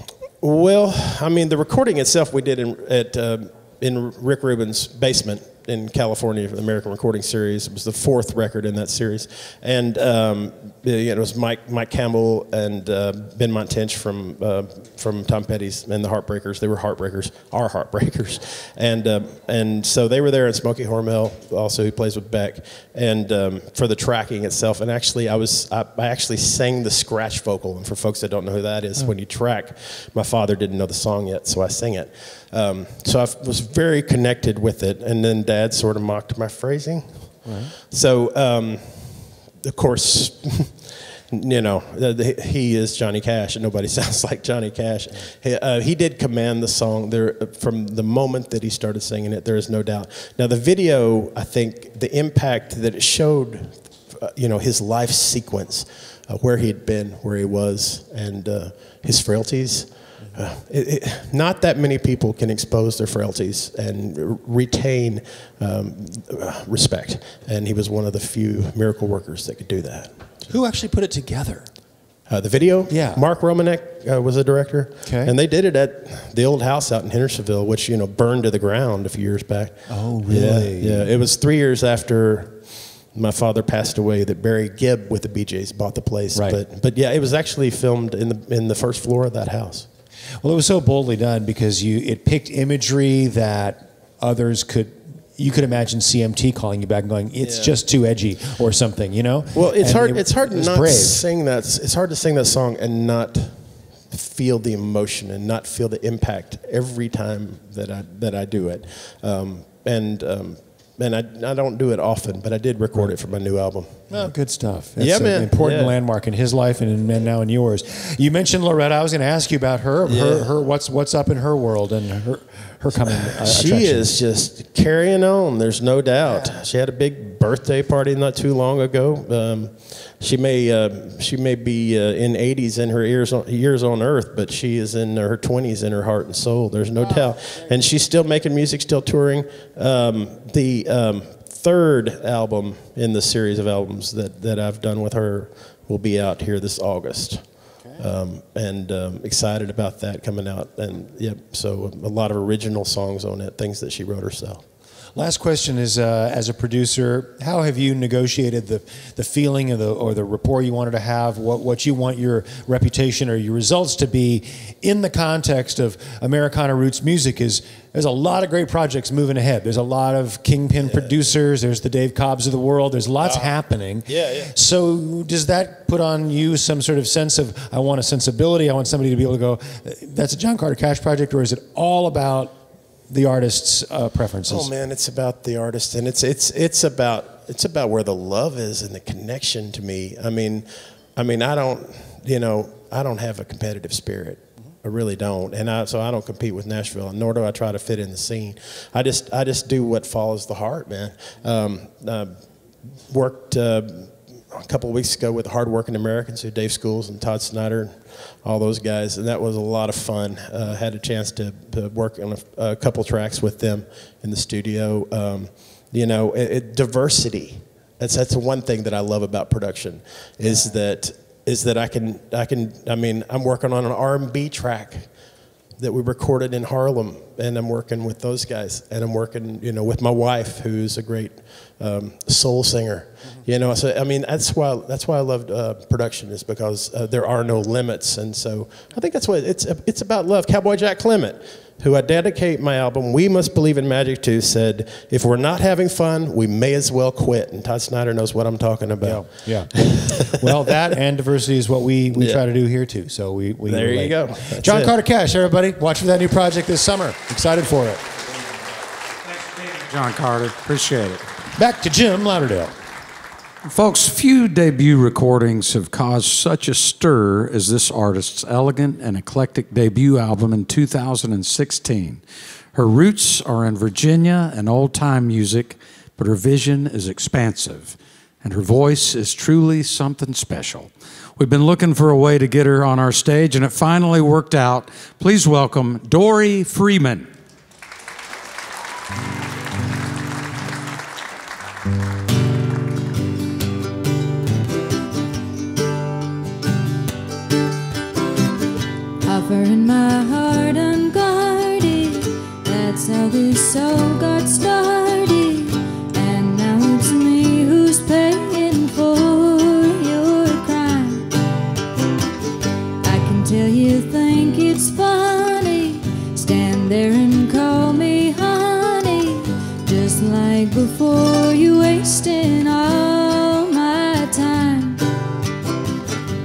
Well, I mean, the recording itself we did in at uh, in Rick Rubin's basement in California for the American Recording Series. It was the fourth record in that series, and um, it was Mike Mike Campbell and uh, Benmont Tench from uh, from Tom Petty's and the Heartbreakers. They were Heartbreakers, our Heartbreakers, and uh, and so they were there. And Smokey Hormel also who plays with Beck, and um, for the tracking itself. And actually, I was I, I actually sang the scratch vocal. And for folks that don't know who that is, when you track, my father didn't know the song yet, so I sang it. Um, so I was very connected with it, and then Dad sort of mocked my phrasing. So, um, of course, you know, he is Johnny Cash, and nobody sounds like Johnny Cash. He, uh, he did command the song there from the moment that he started singing it. There is no doubt. Now, the video, I think, the impact that it showed, uh, you know, his life sequence, uh, where he'd been, where he was, and uh, his frailties. Uh, it, it, not that many people can expose their frailties and r- retain um, respect, and he was one of the few miracle workers that could do that. Who actually put it together? Uh, the video, Yeah. Mark Romanek uh, was the director, Okay. and they did it at the old house out in Hendersonville, which you know burned to the ground a few years back. Oh, really? Yeah, yeah. It was three years after my father passed away that Barry Gibb with the Bee Gees bought the place. Right. But but yeah, it was actually filmed in the in the first floor of that house. Well, it was so boldly done because you it picked imagery that others could. You could imagine CMT calling you back and going, "It's Yeah. just too edgy" or something, you know. Well, it's And hard. it- it's hard it not brave. sing that. It's hard to sing that song and not feel the emotion and not feel the impact every time that I that I do it. Um, and um, and I, I don't do it often, but I did record it for my new album. Oh, good stuff. Yeah, an man. important Yeah. landmark in his life and, in, and now in yours. You mentioned Loretta. I was going to ask you about her. Her, Yeah. her what's what's up in her world and her her coming. Uh, she attraction. is just carrying on. There's no doubt. She had a big birthday party not too long ago. Um, she may uh, she may be uh, in 80s in her years on, years on Earth, but she is in her 20s in her heart and soul. There's no doubt, and she's still making music, still touring. Um, the um, third album in the series of albums that that I've done with her will be out here this August. Um, and um, excited about that coming out, and yep. So a lot of original songs on it, things that she wrote herself. Last question is, uh, as a producer, how have you negotiated the, the feeling or the, or the rapport you wanted to have, what, what you want your reputation or your results to be in the context of Americana Roots music is there's a lot of great projects moving ahead. There's a lot of kingpin producers. There's the Dave Cobbs of the world. There's lots happening. Yeah, yeah. So does that put on you some sort of sense of, I want a sensibility, I want somebody to be able to go, that's a John Carter Cash project, or is it all about the artist's uh, preferences? Oh man, it's about the artist, and it's it's it's about it's about where the love is and the connection to me. I mean, I mean, I don't, you know, I don't have a competitive spirit. I really don't, and I, so I don't compete with Nashville, nor do I try to fit in the scene. I just I just do what follows the heart, man. Um, uh, worked uh, a couple weeks ago with Hardworking Americans, who Dave Schools and Todd Snider, and all those guys, and that was a lot of fun. Uh, had a chance to, to work on a, a couple tracks with them in the studio. Um, you know, it, it, diversity. That's that's the one thing that I love about production is that is that I can I can I mean I'm working on an R&B track that we recorded in Harlem, and I'm working with those guys, and I'm working, you know, with my wife, who's a great um, soul singer. You know, so I mean, that's why that's why I loved uh, production is because uh, there are no limits, and so I think that's what it's it's about love. Cowboy Jack Clement, who I dedicate my album "We Must Believe in Magic" to, said, "If we're not having fun, we may as well quit." And Todd Snider knows what I'm talking about. Yeah. well, that and diversity is what we, we Yeah. try to do here too. So we, we There you go. That's John it. Carter Cash, everybody, watch for that new project this summer. Excited for it. John Carter, appreciate it. Back to Jim Lauderdale. Folks, few debut recordings have caused such a stir as this artist's elegant and eclectic debut album in 2016. Her roots are in Virginia and old time music, but her vision is expansive, and her voice is truly something special. We've been looking for a way to get her on our stage, and it finally worked out. Please welcome Dori Freeman. Offer in my heart unguarded. That's how this all got started. And now it's me who's paying for your crime. I can tell you think it's funny. Stand there and call me honey. Just like before, you wasting all my time.